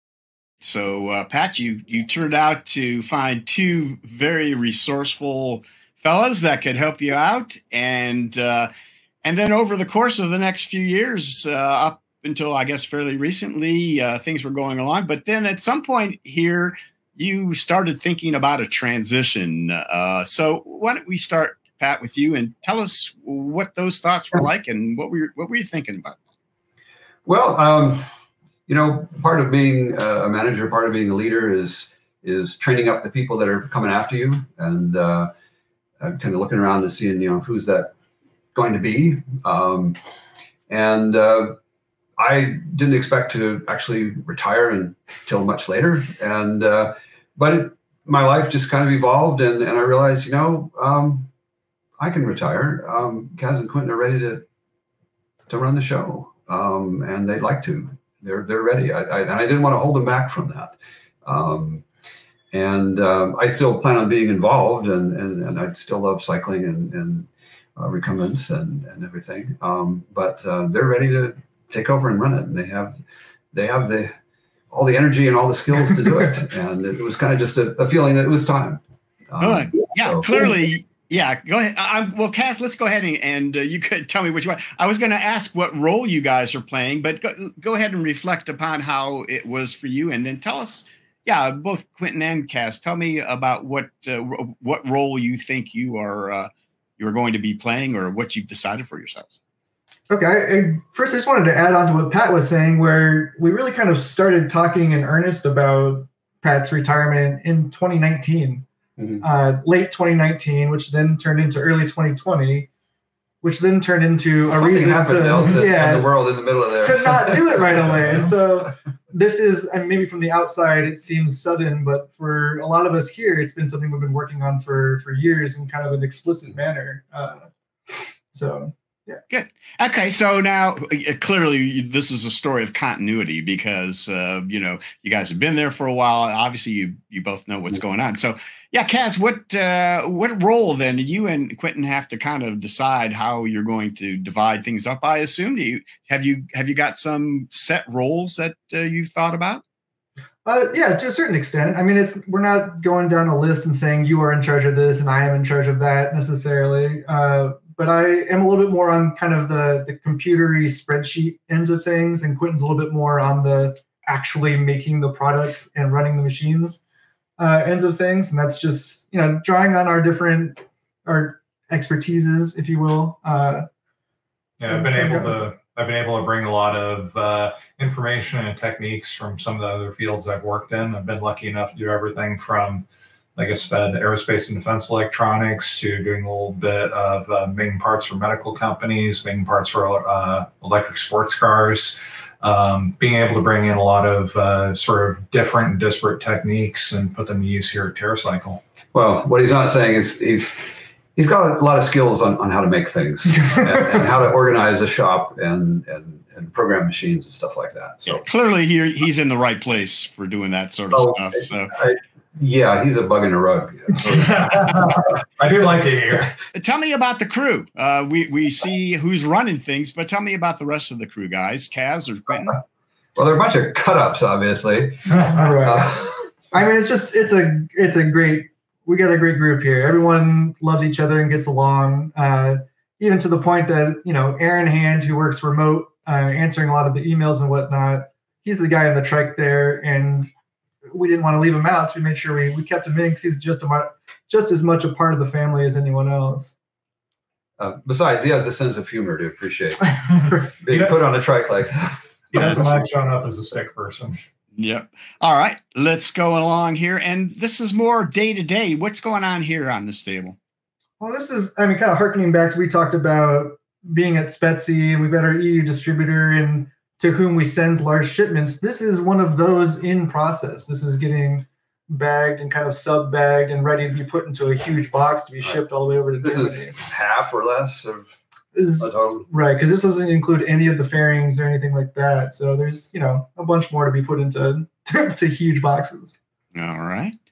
So, uh, Pat, you you turned out to find two very resourceful fellas that could help you out, and uh, and then over the course of the next few years, uh, up until I guess fairly recently, uh, things were going along. But then at some point here, you started thinking about a transition. Uh, so why don't we start, Pat, with you and tell us what those thoughts were like and what were you, what were you thinking about? Well, um, you know, part of being a manager, part of being a leader is is training up the people that are coming after you and uh, kind of looking around and seeing, you know, who's that going to be. Um, and uh, I didn't expect to actually retire until much later, and uh, but it, my life just kind of evolved, and, and I realized, you know, um, I can retire. Um, Kaz and Quentin are ready to to run the show, um, and they'd like to. They're they're ready, I, I, and I didn't want to hold them back from that. Um, and um, I still plan on being involved, and and, and I still love cycling and and uh, recumbents and and everything. Um, but uh, they're ready to take over and run it. And they have they have the all the energy and all the skills to do it. and it was kind of just a, a feeling that it was time. Um, yeah, so. clearly. Yeah, go ahead. I, well, Kaz, let's go ahead and, and uh, you could tell me what you want. I was going to ask what role you guys are playing, but go, go ahead and reflect upon how it was for you, and then tell us. Yeah, both Quentin and Kaz, tell me about what uh, what role you think you are uh, you are going to be playing, or what you've decided for yourselves. Okay. I, first, I just wanted to add on to what Pat was saying, where we really kind of started talking in earnest about Pat's retirement in 2019, mm-hmm. uh, late 2019, which then turned into early 2020, which then turned into a Something reason to yeah, in the world in the middle of there to not do it right away. And so this is, and maybe from the outside it seems sudden, but for a lot of us here, it's been something we've been working on for for years in kind of an explicit manner. Uh, so yeah. Good. Okay. So now uh, clearly this is a story of continuity because, uh, you know, you guys have been there for a while. Obviously you, you both know what's going on. So yeah, Kaz, what, uh, what role then do you and Quentin have to kind of decide how you're going to divide things up? I assume do you, have you, have you got some set roles that uh, you've thought about? Uh, yeah, to a certain extent. I mean, it's we're not going down a list and saying you are in charge of this and I am in charge of that necessarily. Uh, but I am a little bit more on kind of the the computery spreadsheet ends of things, and Quentin's a little bit more on the actually making the products and running the machines uh, ends of things. And that's just you know drawing on our different our expertises, if you will. Uh, yeah, I've been able to. I've been able to bring a lot of uh, information and techniques from some of the other fields I've worked in. I've been lucky enough to do everything from like I said, aerospace and defense electronics to doing a little bit of uh, making parts for medical companies, making parts for uh, electric sports cars, um, being able to bring in a lot of uh, sort of different and disparate techniques and put them to use here at TerraCycle. Well, what he's not saying is he's he's got a lot of skills on, on how to make things and, and, how to organize a shop and, and, and program machines and stuff like that. So yeah, clearly he, he's in the right place for doing that sort of oh, stuff. So I, yeah, he's a bug in a rug. I do like to hear. Tell me about the crew. Uh, we we see who's running things, but tell me about the rest of the crew, guys. Kaz or Quentin? Well, they're a bunch of cut ups, obviously. right. Uh, I mean, it's just it's a it's a great we got a great group here. Everyone loves each other and gets along. Uh, even to the point that you know Aaron Hand, who works remote, uh, answering a lot of the emails and whatnot. He's the guy in the trike there, and we didn't want to leave him out, so we made sure we, we kept him in because he's just a just as much a part of the family as anyone else. Uh, besides, he has the sense of humor to appreciate being put on a trike like that. He doesn't like showing up as a stick person. Yep. All right, let's go along here, and this is more day to day. What's going on here on this table? Well, this is I mean, kind of harkening back to we talked about being at Spezi, and we've got our EU distributor, and to whom we send large shipments. This is one of those in process. This is getting bagged and kind of sub bagged and ready to be put into a huge box to be shipped all the way over to this Germany. is half or less of is right because this doesn't include any of the fairings or anything like that. So there's you know a bunch more to be put into to huge boxes. All right.